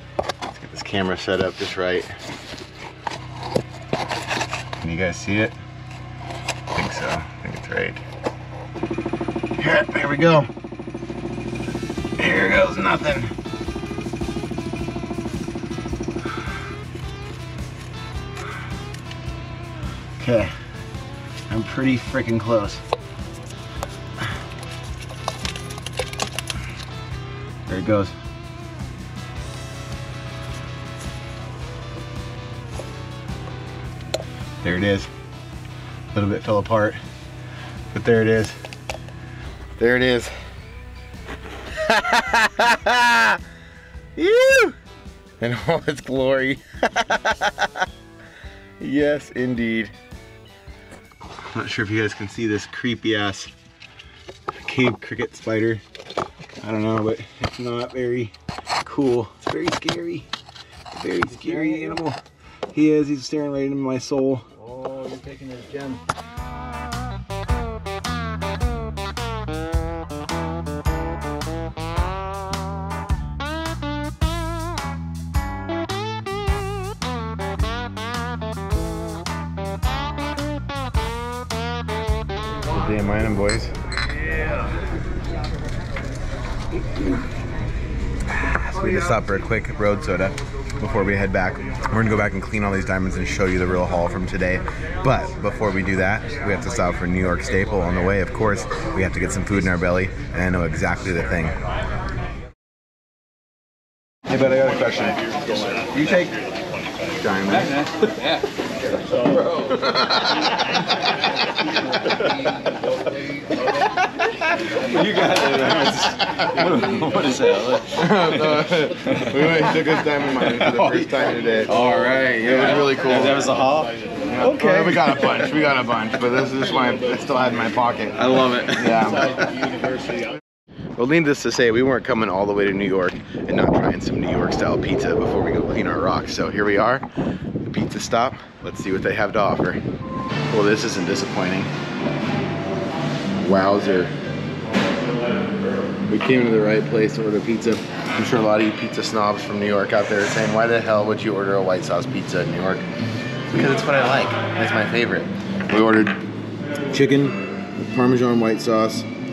Camera set up just right. Can you guys see it? I think so. I think it's right. Here, there we go. Here goes nothing. Okay. I'm pretty freaking close. There it goes. It is. A little bit fell apart, but there it is. There it is. Ew! In all its glory. yes, indeed. I'm not sure if you guys can see this creepy ass cave cricket spider. I don't know, but it's not very cool. It's very scary. Very scary animal. He is. He's staring right into my soul. You're taking this gem. Day mining, boys. So we just stopped for a quick road soda before we head back. We're gonna go back and clean all these diamonds and show you the real haul from today. But before we do that, we have to stop for New York Staple on the way. Of course, we have to get some food in our belly, and I know exactly the thing. Hey, but I got a question. You take diamonds. You got it. what is that? we went and took us diamond mining for the first time today. All right, yeah. It was really cool. That was a haul. Okay. we got a bunch. We got a bunch, but this is one I still had in my pocket. I love it. Yeah. Well, needless to say, we weren't coming all the way to New York and not trying some New York style pizza before we go clean our rocks. So here we are, the pizza stop. Let's see what they have to offer. Well, this isn't disappointing. Wowzer. We came to the right place to order pizza. I'm sure a lot of you pizza snobs from New York out there are saying, why the hell would you order a white sauce pizza in New York? Because it's what I like. It's my favorite. We ordered chicken, Parmesan white sauce,